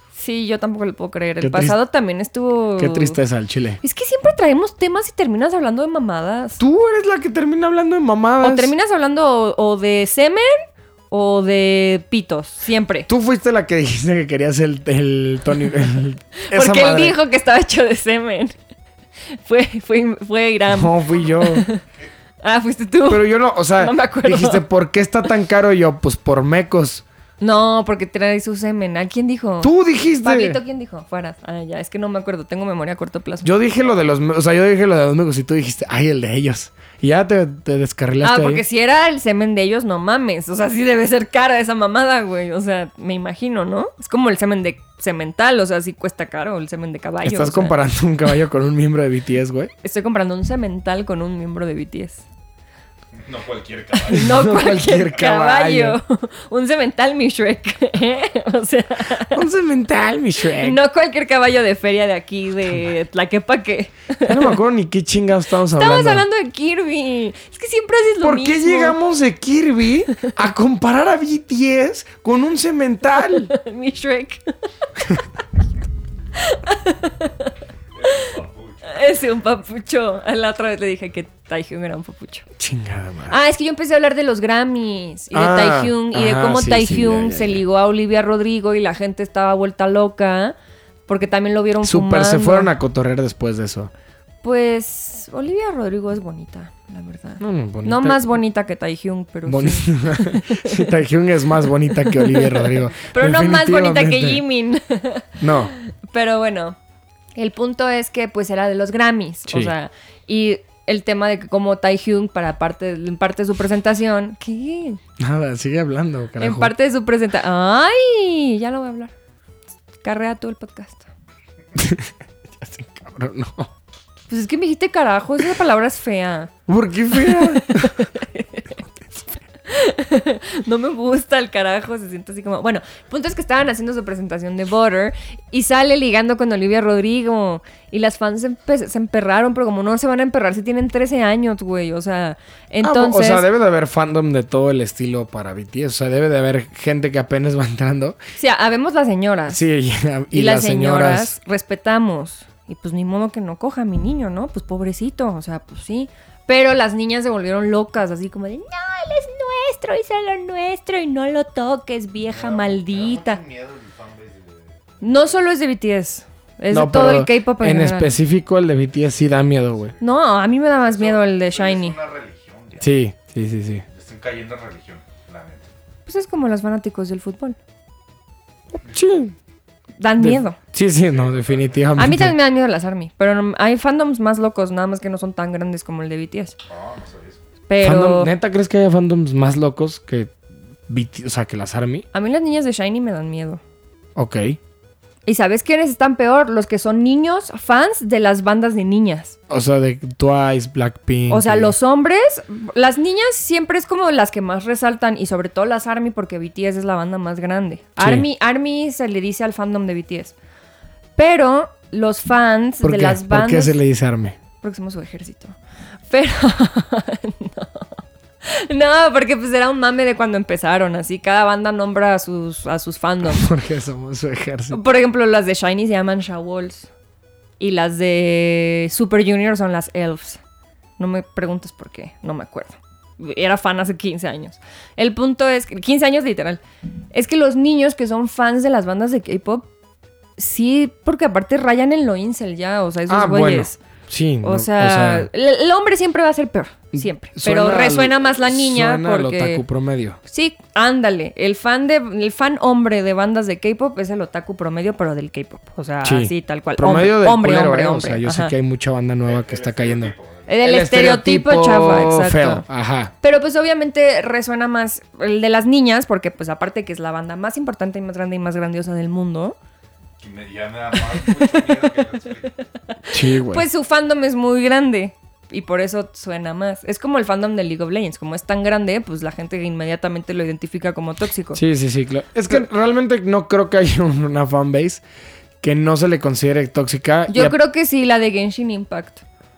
sí, yo tampoco lo puedo creer. El Qué tris- pasado también estuvo. Qué tristeza el chile. Es que siempre traemos temas y terminas hablando de mamadas. Tú eres la que termina hablando de mamadas. O terminas hablando o, o de semen o de pitos, siempre. Tú fuiste la que dijiste que querías el, el Tony. el- esa Porque él madre. dijo que estaba hecho de semen. Fue, fue, fue Irán. No, fui yo. Ah, fuiste tú. Pero yo no, o sea, No me acuerdo. dijiste, ¿por qué está tan caro? Y yo, pues por mecos. No, porque trae su semen. ¿A quién dijo? Tú dijiste. Oh. Pablito, ¿quién dijo? Fueras. Ah, ya, es que no me acuerdo. Tengo memoria a corto plazo. Yo dije lo de los, me- o sea, yo dije lo de los mecos y tú dijiste, ay, el de ellos. Y ya te, te ah, descarrilaste. porque ahí. si era el semen de ellos, no mames. O sea, sí debe ser cara esa mamada, güey. O sea, me imagino, ¿no? Es como el semen de cemental. O sea, sí cuesta caro el semen de caballo. Estás o sea. comparando un caballo con un miembro de BTS, güey. Estoy comprando un cemental con un miembro de BTS. No cualquier caballo. No, No cualquier, cualquier caballo. caballo. Un cemental, mi Shrek. ¿eh? O sea, Un cemental, mi Shrek. No. no cualquier caballo de feria de aquí, de Tlaquepaque. no me acuerdo ni qué chingados estamos hablando. Estamos hablando de Kirby. Es que siempre haces lo ¿Por mismo. qué llegamos de Kirby a comparar a BTS con un cemental? Mi Shrek. Papucho. Es un papucho. La otra vez le dije que Taehyung era un papucho. Chingada madre. Ah, es que yo empecé a hablar de los Grammys y de Ah, Taehyung y de ajá, cómo sí, sí, Taehyung ya, ya, se ya. ligó a Olivia Rodrigo y la gente estaba vuelta loca porque también lo vieron Super, se fumando. fueron a cotorrear después de eso. Pues Olivia Rodrigo es bonita, la verdad. No, no, bonita. No más bonita que Taehyung, pero sí. Bonita. Sí, Taehyung es más bonita que Olivia Rodrigo. Pero no más bonita que Definitivamente. Jimin. No. Pero bueno, el punto es que pues era de los Grammys. O Sí. sea, y el tema de que como Taehyung para parte, en parte de su presentación... ¿Qué? Nada, sigue hablando, carajo. En parte de su presentación... ¡Ay! Ya lo voy a hablar. Carrea tú el podcast. Así, cabrón, no. Pues es que me dijiste carajo, esa palabra es fea. ¿Por qué fea? Ah, No me gusta el carajo, se siente así como... Bueno, el punto es que estaban haciendo su presentación de Butter y sale ligando con Olivia Rodrigo y las fans se, empe- se emperraron, pero como no se van a emperrar si tienen 13 años, güey, o sea, entonces... Ah, o sea, debe de haber fandom de todo el estilo para BTS. O sea, debe de haber gente que apenas va entrando. Sí, habemos las señoras. Sí, y, y, y las señoras, respetamos. Y pues ni modo que no coja a mi niño, ¿no? Pues pobrecito, o sea, pues sí. Pero las niñas se volvieron locas, así como de, no, él es nuestro, hizo lo nuestro y no lo toques, vieja Me da maldita. mucho miedo el fanbase de- No solo es de BTS, es No, de todo pero el K-pop en, En general. específico, el de BTS sí da miedo, güey. No, a mí me da más miedo el de Eso ya Shiny. Es una religión, ya. Sí, sí, sí, sí. Están cayendo en religión, la neta. Pues es como los fanáticos del fútbol. Sí. Dan De- miedo. Sí, sí, no, definitivamente. A mí también me dan miedo las ARMY, pero no- hay fandoms más locos, nada más que no son tan grandes como el de BTS. No, no sabía eso. Pero... Fandom- ¿Neta crees que haya fandoms más locos que BT o sea, que las ARMY? A mí las niñas de Shiny me dan miedo. Ok. ¿Y sabes quiénes están peor? Los que son niños, fans de las bandas de niñas. O sea, de Twice, Blackpink. O sea, y- los hombres, las niñas siempre es como las que más resaltan y sobre todo las ARMY porque BTS es la banda más grande. ARMY, ARMY se le dice al fandom de BTS. Pero los fans ¿Por de qué? las ¿Por qué bandas... se le dice ARMY? Porque somos su ejército. Pero... no. No, porque pues era un mame de cuando empezaron, así cada banda nombra a sus, a sus fandoms. Porque somos su ejército. Por ejemplo, las de Shiny se llaman Shawols. Y las de Super Junior son las Elves. No me preguntes por qué, no me acuerdo. Era fan hace 15 años. El punto es, que- 15 años literal, es que los niños que son fans de las bandas de K-pop, sí, porque aparte rayan en lo incel ya, o sea, esos Ah, bueno. güeyes. Sí. no, O sea, el, el hombre siempre va a ser peor, siempre. Pero suena al- resuena más la niña Suena al porque... otaku promedio. Sí, ándale. El fan de, el fan hombre de bandas de K-pop es el otaku promedio, pero del K-pop. O sea, Sí. así tal cual. Promedio hombre, de hombre, culero, hombre, ¿eh? O hombre. sea, yo Ajá. sé que hay mucha banda nueva que está cayendo. El, estereotipo, chava, exacto. feo. Ajá. Pero pues obviamente resuena más el de las niñas, porque pues aparte que es la banda más importante y más grande y más grandiosa del mundo, Y me, ya me da más mucho miedo que lo explique. Sí, güey. pues su fandom es muy grande. Y por eso suena más. Es como el fandom de League of Legends. Como es tan grande, pues la gente inmediatamente lo identifica como tóxico. sí, sí, sí, claro. Es que realmente no creo que haya un- una fanbase que no se le considere tóxica. Yo y a- creo que sí, la de Genshin Impact.